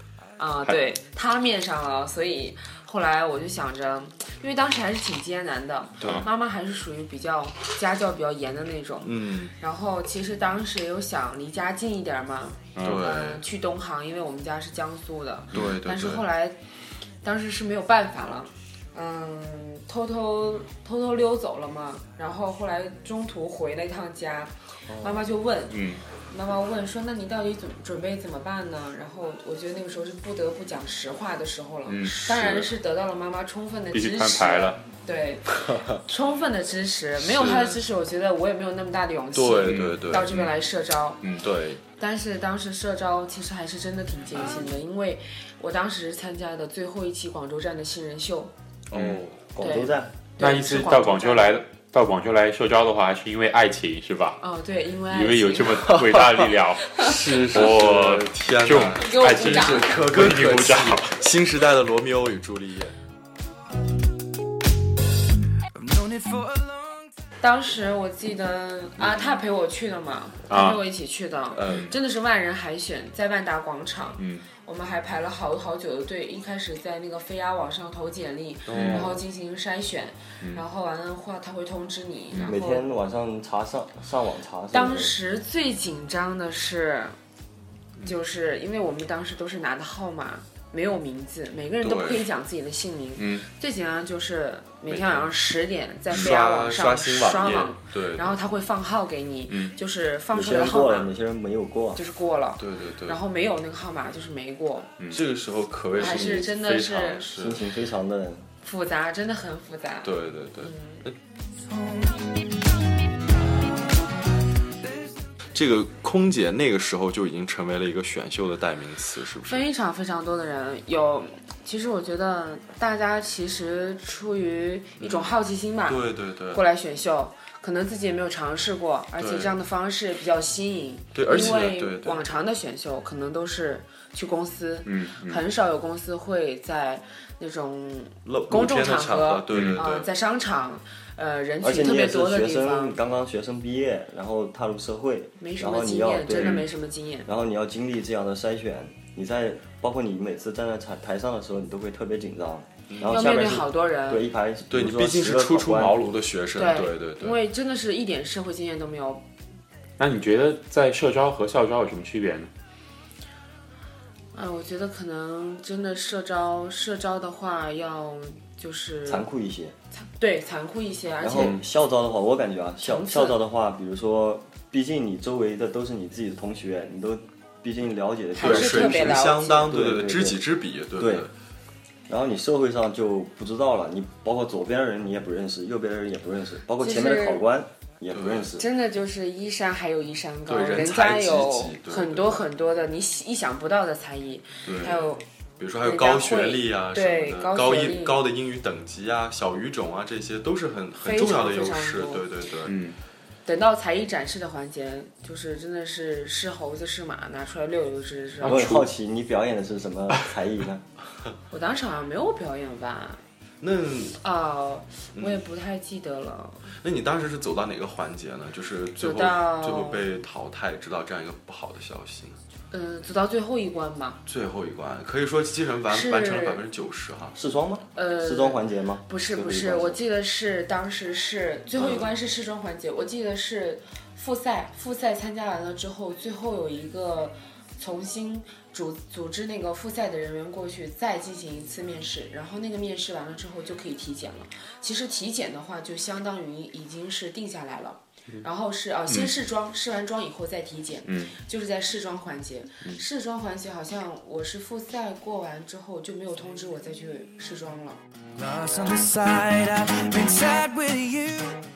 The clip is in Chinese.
啊、还对他面上了，所以后来我就想着，因为当时还是挺艰难的，对妈妈还是属于比较家教比较严的那种，嗯，然后其实当时也有想离家近一点嘛，对嗯、去东航，因为我们家是江苏的，对对对。但是后来，当时是没有办法了，嗯，偷偷偷偷溜走了嘛，然后后来中途回了一趟家，妈妈就问，哦嗯，妈妈问说：“那你到底准准备怎么办呢？”然后我觉得那个时候是不得不讲实话的时候了，嗯当然是是得到了妈妈充分的必须支摊持，牌了。 对，充分的支持，没有她的支持，我觉得我也没有那么大的勇气对对对，到这边来社招。嗯对，但是当时社招其实还是真的挺艰辛嗯的，因为我当时参加的最后一期广州站的新人秀，嗯哦，广州站那对一次是到广州州站。来，到广州来社招的话，还是因为爱情是吧？哦，对，因为爱因为有情这么伟大的力 量，是是我是，天这种哪，给我爱鼓情掌是可为歌你可鼓泣掌。，新时代的罗密欧与朱丽叶。 I've known it for a long time. 当时我记得啊，他陪我去的嘛，嗯啊他陪我一起去的，嗯真的是万人海选，在万达广场，嗯，我们还排了好好久的队，一开始在那个飞鸭网上投简历，哦然后进行筛选，嗯然后完了的话他会通知你，然每后天晚上查上上网查是不是。当时最紧张的是，就是因为我们当时都是拿的号码。没有名字，每个人都不对可以讲自己的姓名。嗯，最紧张的就是每每天晚上十点在飞刷鸭啊网刷上新刷网页网，对，然后他会放号给你，嗯就是放有出些来的人号过了，有码些人没有过。就是过了，对对对，然后没有那个号码就是没过，这个时候可谓还是是你非真的是常心情非常的，复杂，真的很复杂。嗯对对对。这个空姐那个时候就已经成为了一个选秀的代名词，是不是？非常非常多的人有，其实我觉得大家其实出于一种好奇心吧，对对对过来选秀，可能自己也没有尝试过，而且这样的方式也比较新颖。对而且对因对为往常的选秀可能都是去公司，嗯嗯很少有公司会在那种露公众露天的场场合对对啊、对，在商场，呃，人而群且特你别也是多的学地生，方，刚刚学生毕业，然后踏入社会，没什然后么你经要验，对真的没什么经验。然后你要经历这样的筛选，你在包括你每次站在台台上的时候，你都会特别紧张，然后嗯要下面面对是好多人，对一排，对比你如说毕竟是10个初出考官茅庐的学生，对对因对。为真的是一点社会经验都没有。那你觉得在社招和校招有什么区别呢？哎，我觉得可能真的社招，社招的话要就是残酷一些。对残酷一些，嗯而然后且校招的话，我感觉啊，校层次校招的话，比如说，毕竟你周围的都是你自己的同学，你都毕竟了解的还是水特别平了解相当，对对对知对己知彼，对对然后你社会上就不知道了，你包括左边的人你也不认识，右边的人也不认识，包括前面的考官也不认识。真的就是一山还有一山高，对人人才家济有济对很多很多的你意想不到的才艺，对还有比如说还有高学历啊什对么的，高高学历英高的英语等级啊、小语种啊，这些都是很很非重常要的优非常势。多对对对，嗯，等到才艺展示的环节，就是真的是是猴子是马，拿出来溜溜之之我后很，好奇你表演的是什么才艺呢？ 我当时好像没有表演吧，那哦，我也不太记得了。那你当时是走到哪个环节呢？就是最后走到最后被淘汰，知道这样一个不好的消息呢。嗯，走到最后一关吧，最后一关可以说基本完是完成了百分之九十哈。试装吗？呃试装环节吗？不是最后不一是，关我记得是当时是最后一关是试装环节，我记得是复赛，复赛参加完了之后，最后有一个重新组组织那个复赛的人员过去再进行一次面试，然后那个面试完了之后就可以体检了。其实体检的话，就相当于已经是定下来了。然后是啊，先试妆，试完妆以后再体检，嗯，就是在试妆环节。试妆环节好像我是复赛过完之后就没有通知我再去试妆了。 Lost on the side, I've been sad with you.